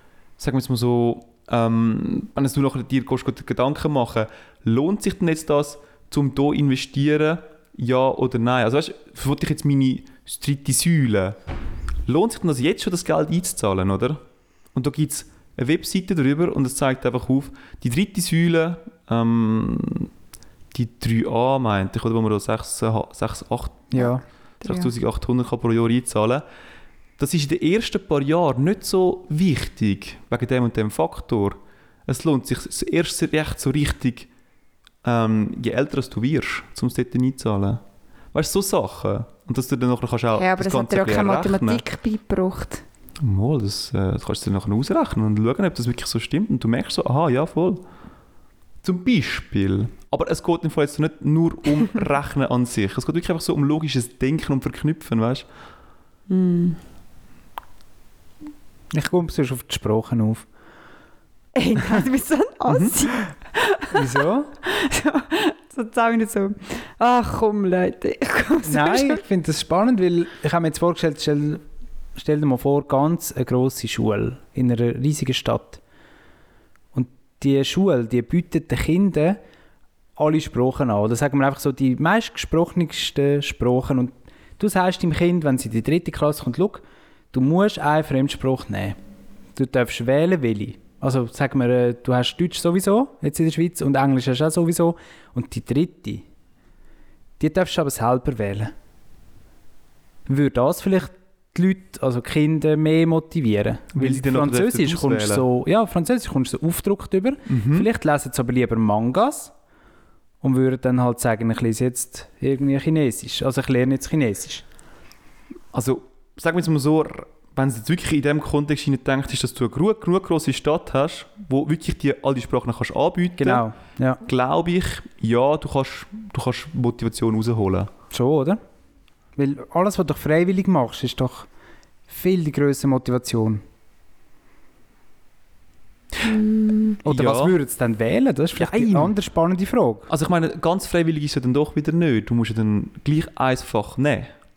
Sagen wir jetzt mal so, ähm, wenn du nachher dir gehst, gehst, Gedanken machen, lohnt sich denn jetzt das, zum hier investieren, ja oder nein? Also weißt du, verwirrt ich jetzt meine dritte Säule? Lohnt sich denn das jetzt schon, das Geld einzuzahlen, oder? Und da gibt es eine Webseite darüber und es zeigt einfach auf, die dritte Säule, ähm, die 3a meinte ich, oder wo man da äh, 6, 6, 8, Ja. 6800 kann pro Jahr einzahlen Das ist in den ersten paar Jahren nicht so wichtig, wegen dem und dem Faktor. Es lohnt sich das erste Recht so richtig, ähm, je älter als du wirst, um es dort einzahlen. Weißt du, so Sachen. Und dass du dann nachher kannst auch Ah, Ja, aber das, hat dir auch keine ne? errechnen. Mathematik beigebracht. Mal, das, äh, das kannst du dir nachher ausrechnen und schauen, ob das wirklich so stimmt. Und du merkst so, aha, ja, voll. Zum Beispiel. Aber es geht im Fall jetzt nicht nur um Rechnen an sich. Es geht wirklich einfach so um logisches Denken und Verknüpfen, weißt du? Ich komme sonst auf die Sprachen auf. Ey, nein, du bist so ein Mhm. Assi. Wieso? So zehn Minuten so. Ach komm, Leute. Ich komm so Nein, schon. ich finde das spannend, weil ich habe mir jetzt vorgestellt, stell, stell dir mal vor, ganz eine grosse Schule in einer riesigen Stadt. Und die Schule, die bietet den Kindern alle Sprachen an. Oder sagen wir einfach so die meistgesprochensten Sprachen. Und du sagst dem Kind, wenn sie in die dritte Klasse kommt, schau, du musst eine Fremdsprache nehmen. Du darfst wählen, welche. Also sagen wir, äh, du hast Deutsch sowieso, jetzt in der Schweiz, und Englisch hast du auch sowieso. Und die dritte, die darfst du aber selber wählen. Würde das vielleicht die Leute, also die Kinder, mehr motivieren? Weil sie dann noch Französisch dürfen kommst du so, ja, Französisch kommst du so aufgedruckt über. Mhm. Vielleicht lesen sie aber lieber Mangas und würden dann halt sagen, ich lese jetzt irgendwie Chinesisch. Also ich lerne jetzt Chinesisch. Also, sagen wir jetzt mal so, wenn du jetzt wirklich in dem Kontext hinein denkst, ist, dass du eine genug, genug grosse Stadt hast, wo wirklich die, all die Sprachen kannst anbieten kannst, Genau, ja. glaube ich, ja, du kannst, du kannst Motivation rausholen. Schon, oder? Weil alles, was du freiwillig machst, ist doch viel die grösste Motivation. Oder Ja. was würden sie dann wählen? Das ist vielleicht Nein. eine andere spannende Frage. Also ich meine, ganz freiwillig ist ja dann doch wieder nicht. Du musst ja dann gleich ein Fach nehmen.